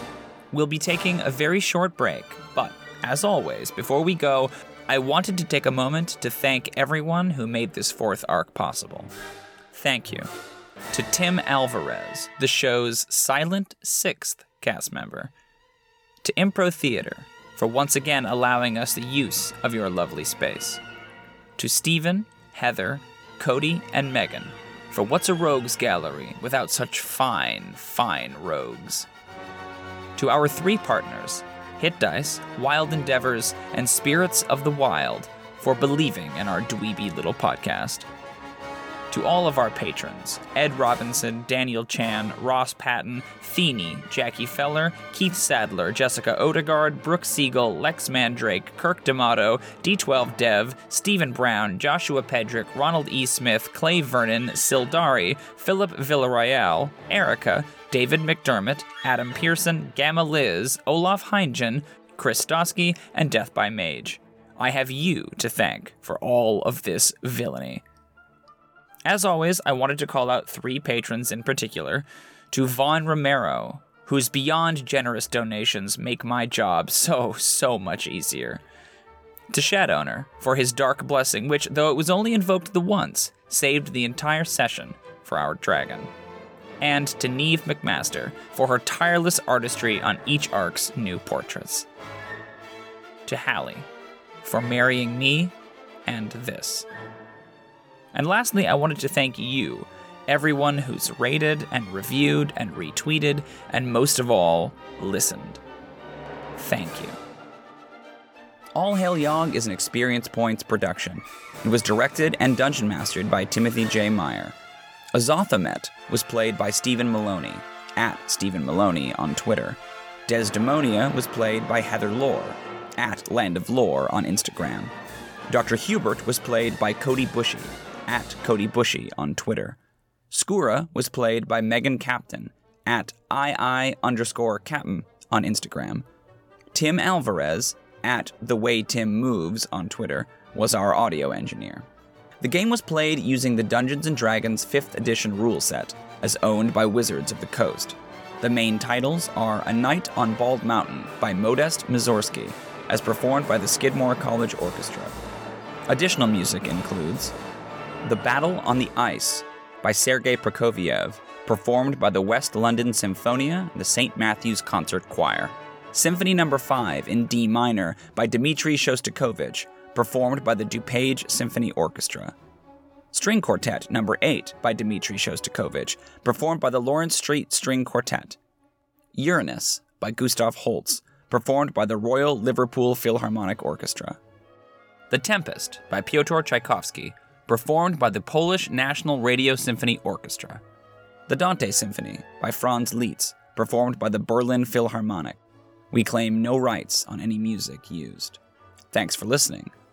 We'll be taking a very short break, but as always, before we go, I wanted to take a moment to thank everyone who made this fourth arc possible. Thank you to Tim Alvarez, the show's silent sixth cast member, to Impro Theater for once again allowing us the use of your lovely space. To Stephen, Heather, Cody, and Megan for What's a Rogues Gallery without such fine, fine rogues. To our three partners, Hit Dice, Wild Endeavors, and Spirits of the Wild for believing in our dweeby little podcast to all of our patrons Ed Robinson, Daniel Chan, Ross Patton, Feeney, Jackie Feller, Keith Sadler, Jessica Odegaard, Brooke Siegel, Lex Mandrake, Kirk D'Amato, D12 Dev, Stephen Brown, Joshua Pedrick, Ronald E. Smith, Clay Vernon, Sildari, Philip Villarreal, Erica, David McDermott, Adam Pearson, Gamma Liz, Olaf Heinjen, Chris Dostky, and Death by Mage. I have you to thank for all of this villainy. As always, I wanted to call out three patrons in particular to Vaughn Romero, whose beyond generous donations make my job so, so much easier. To Shadowner for his dark blessing, which, though it was only invoked the once, saved the entire session for our dragon. And to Neve McMaster for her tireless artistry on each arc's new portraits. To Hallie for marrying me and this. And lastly, I wanted to thank you, everyone who's rated and reviewed and retweeted, and most of all, listened. Thank you. All Hail Yog is an Experience Points production. It was directed and dungeon mastered by Timothy J. Meyer. Azothamet was played by Stephen Maloney, at Stephen Maloney on Twitter. Desdemonia was played by Heather Lore, at Land of Lore on Instagram. Dr. Hubert was played by Cody Bushy, at Cody Bushy on Twitter. Skura was played by Megan Captain, at II underscore Captain on Instagram. Tim Alvarez, at The Way Tim Moves on Twitter, was our audio engineer. The game was played using the Dungeons and Dragons 5th edition rule set, as owned by Wizards of the Coast. The main titles are A Night on Bald Mountain by Modest Mussorgsky, as performed by the Skidmore College Orchestra. Additional music includes the Battle on the Ice by Sergei Prokofiev, performed by the West London Symphonia and the St. Matthew's Concert Choir. Symphony Number 5 in D minor by Dmitri Shostakovich, performed by the DuPage Symphony Orchestra. String Quartet Number 8 by Dmitri Shostakovich, performed by the Lawrence Street String Quartet. Uranus by Gustav Holst, performed by the Royal Liverpool Philharmonic Orchestra. The Tempest by Pyotr Tchaikovsky, performed by the Polish National Radio Symphony Orchestra. The Dante Symphony by Franz Liszt, performed by the Berlin Philharmonic. We claim no rights on any music used. Thanks for listening,